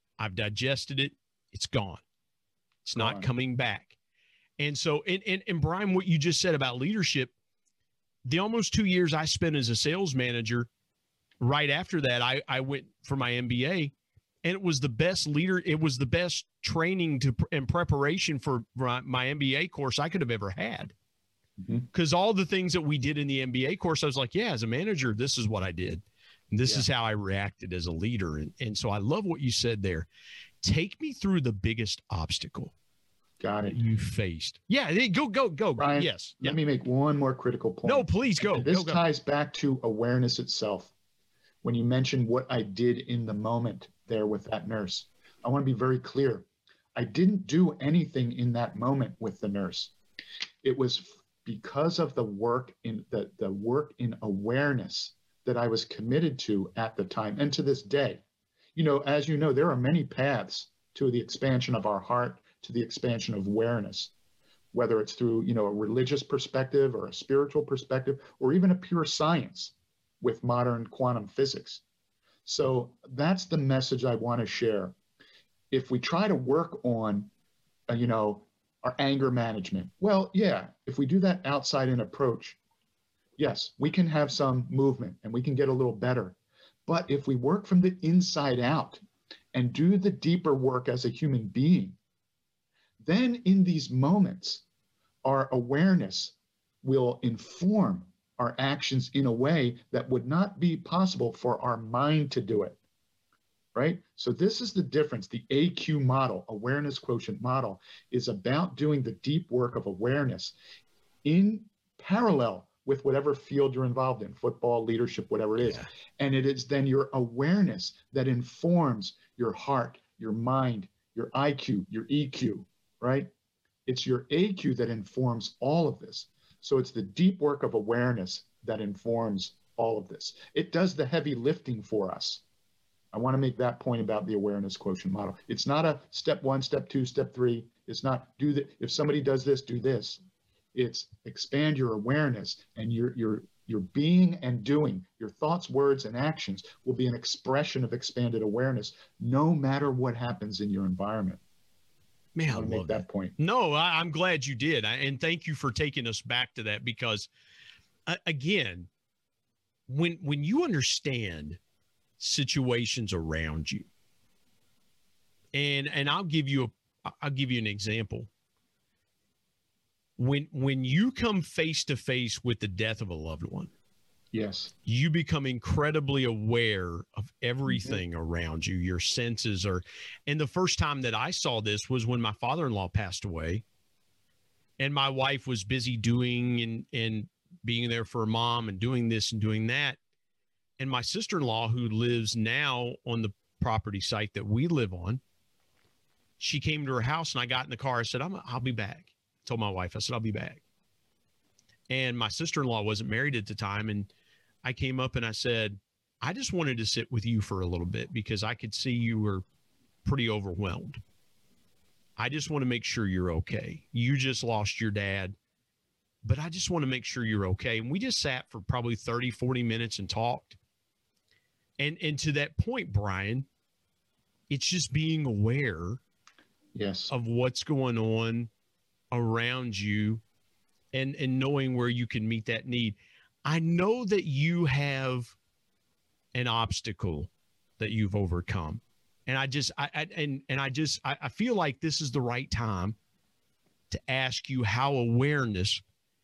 i've digested it it's gone it's gone. not coming back and so and, and and brian what you just said about leadership the almost two years i spent as a sales manager right after that i i went for my mba it was the best leader it was the best training to and preparation for my, my mba course i could have ever had because mm-hmm. all the things that we did in the MBA course, I was like, yeah, as a manager, this is what I did. And this yeah. is how I reacted as a leader. And, and so I love what you said there. Take me through the biggest obstacle Got it. you faced. Yeah, go go go. Brian, yes. Let Yeah. me make one more critical point. No, please go. And this go, go. ties back to awareness itself. When you mentioned what I did in the moment there with that nurse, I want to be very clear. I didn't do anything in that moment with the nurse. It was because of the work in the, the work in awareness that I was committed to at the time and to this day. You know, as you know, there are many paths to the expansion of our heart, to the expansion of awareness whether it's through you know a religious perspective or a spiritual perspective or even a pure science with modern quantum physics so that's the message i want to share. If we try to work on uh, you know our anger management well yeah if we do that outside in approach yes we can have some movement and we can get a little better. But if we work from the inside out and do the deeper work as a human being then in these moments our awareness will inform our actions in a way that would not be possible for our mind to do it. Right? So, this is the difference. The AQ model, awareness quotient model, is about doing the deep work of awareness in parallel with whatever field you're involved in football, leadership, whatever it is. Yeah. And it is then your awareness that informs your heart, your mind, your IQ, your EQ, right? It's your AQ that informs all of this. So it's the deep work of awareness that informs all of this. It does the heavy lifting for us. I want to make that point about the awareness quotient model. It's not a step one, step two, step three. It's not do that. If somebody does this, do this. It's expand your awareness and your your your being and doing, your thoughts, words, and actions will be an expression of expanded awareness, no matter what happens in your environment. Man, I I make love that that. point. No, I, I'm glad you did, I, and thank you for taking us back to that because, uh, again, when when you understand situations around you, and and I'll give you a I'll give you an example. When when you come face to face with the death of a loved one, Yes. you become incredibly aware of everything mm-hmm. around you. Your senses are, and the first time that I saw this was when my father in law passed away, and my wife was busy doing and and being there for her mom and doing this and doing that, and my sister in law who lives now on the property site that we live on, she came to her house and I got in the car. I said, "I'm I'll be back." I told my wife, I said, "I'll be back." and my sister-in-law wasn't married at the time and i came up and i said i just wanted to sit with you for a little bit because i could see you were pretty overwhelmed. I just want to make sure you're okay. You just lost your dad but i just want to make sure you're okay. And we just sat for probably 30 40 minutes and talked. And and to that point brian it's just being aware Yes. of what's going on around you and and knowing where you can meet that need i know that you have an obstacle that you've overcome and i just i, I and and i just I, I feel like this is the right time to ask you how awareness